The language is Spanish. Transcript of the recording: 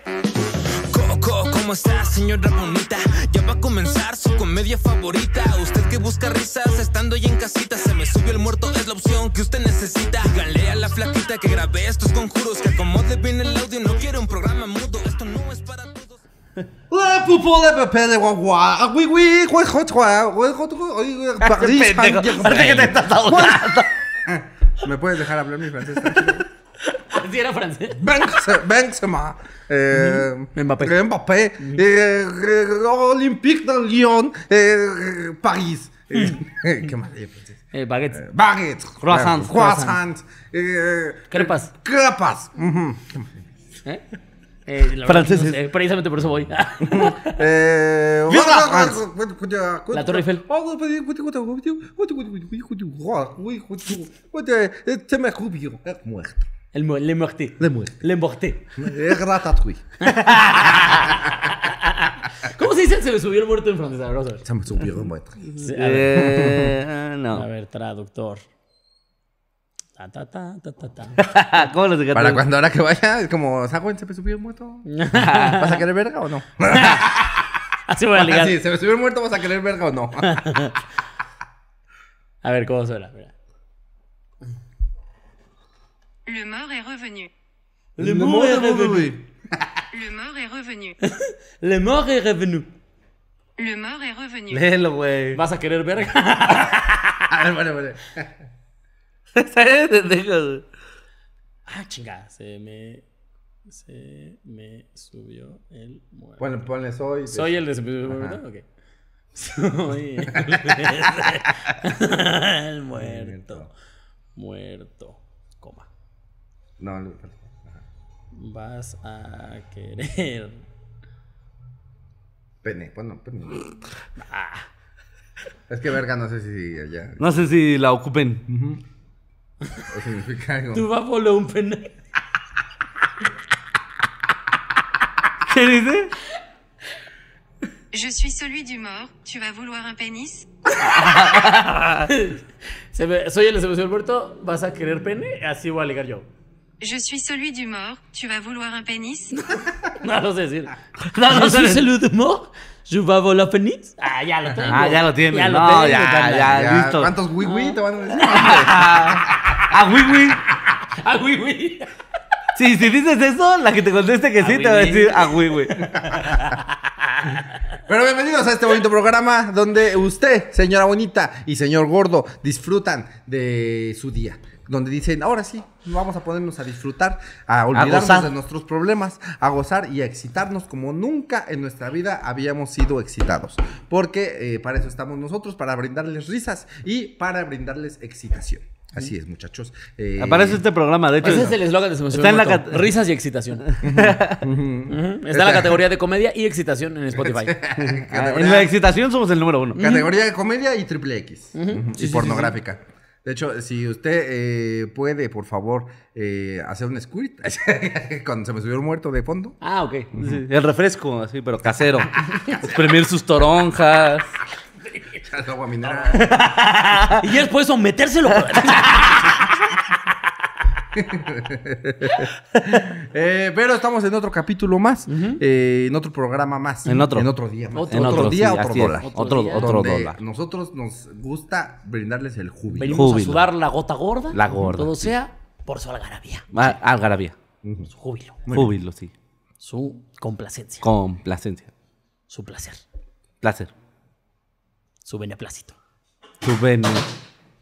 Coco, ¿cómo está, señora bonita? Ya va a comenzar su comedia favorita. Usted que busca risas estando ya en casita. Se me subió el muerto, es la opción que usted necesita. Díganle a la flaquita que grabé estos conjuros. Que acomode bien el audio, no quiero un programa mudo. Esto no es para todos. La pupú de papel de guagua. Ah, oui, oui, güey, hot, güey, güey, hot, güey, oye, güey, París, Pendejo, Hank, parece que te Jacob. estás ahogando. ¿Me puedes dejar hablar mi francés? Si era francés. Banks- Benzema. Eh, Mbappé. Mbappé. Eh, eh, Olympique de Lyon. Eh, París. Eh, Qué mal día francés. Eh, baguettes. Baguettes. Croissants, Eh, Croissants. Eh, Crepas. Crepas. Ujú. ¿Eh? Eh, la verdad, Franceses. no sé, precisamente por eso voy. Eh, Viva Croissants. La Torre Eiffel. Este me jubilo. Es muerto. El mu- Le Morté. Le muerto. Le Morté. Es ratatouille. ¿Cómo se dice? Se me subió el muerto en francés. A ver, vamos a ver. Se me subió muerto. Sí, a ver. Eh, A no. ver, traductor. Ta, ta, ta, ta, ta, ta. ¿Cómo los dejaste? Para cuando ahora que vaya, es como, ¿saben? Se me subió el muerto. ¿Vas a querer verga o no? Así voy a ligar. Sí, se me subió el muerto, ¿vas a querer verga o no? A ver, ¿cómo suena? Mira. Le mort est revenu. Le mort est revenu. Le mort est revenu. Le mort est revenu. Le mort est revenu. Léelo, güey. ¿Vas a querer verga? A ver, bueno, bueno. ¿Sabes? Pendejo. Ah, chinga. Se me. Se me subió el muerto. Bueno, ponle soy. de- Soy el de Ajá. Ok. Soy el, de- el muerto. Muerto. Coma. No, le- Vas a querer. pene, bueno, pene. Es que verga, no sé si allá. No sé si la ocupen. O significa algo. Tú vas por un pene. ¿Qué dice? Je suis celui du mort. Tu vas vouloir un pénis Se me- Soy el de Sebastián muerto. ¿Vas a querer pene? Así voy a ligar yo. Je suis celui du mort. Tu vas vouloir un pénis No lo sé decir. No, no ¿Es el sé. salud de mort? ¿Je vais voler un pene? Ah, ya lo tengo. Ah, ya lo tiene. Ya lo No, tengo, ya, carnal. ya. Ya, listo. ¿Cuántos wiwi te van a decir? Ah, güey, güey. Ah, oui, oui. Sí, si dices eso, la que te conteste que sí Ah, te va a güey. decir, ah, güey, güey. Pero bienvenidos a este bonito programa donde usted, señora bonita y señor gordo, disfrutan de su día. Donde dicen, ahora sí, vamos a ponernos a disfrutar, a olvidarnos gozar. de nuestros problemas, a gozar y a excitarnos como nunca en nuestra vida habíamos sido excitados. Porque eh, para eso estamos nosotros, para brindarles risas y para brindarles excitación. Así es, muchachos. Eh, Aparece este programa, de hecho. Ese Pues es el eslogan de Sebastián Está en la Muerto. cat- Risas y excitación. Ujú. Está en la categoría de comedia y excitación en Spotify. Ah, En la excitación somos el número uno. Categoría de comedia y triple X. Ujú. Sí, sí, y sí, pornográfica. De hecho, si usted eh, puede, por favor, eh, hacer un squirt cuando se me subió el muerto de fondo. Ah, ok. Sí, el refresco, así, pero casero. Exprimir sus toronjas. Agua mineral. Y ya después eso, metérselo. por- Eh, pero estamos en otro capítulo más, eh, en otro programa más. En otro. En otro día más. Otro. En otro, Otro, día, sí, otro así es. dólar. Otro, Otro otro Donde dólar. Nosotros nos gusta brindarles el júbilo. Venimos a Júbilo. sudar la gota gorda. La gorda, Todo sí. sea por su algarabía. Ah, Algarabía. Su júbilo. Júbilo, sí. Su complacencia. Complacencia. Su placer. Placer. Su beneplácito. Tu venia.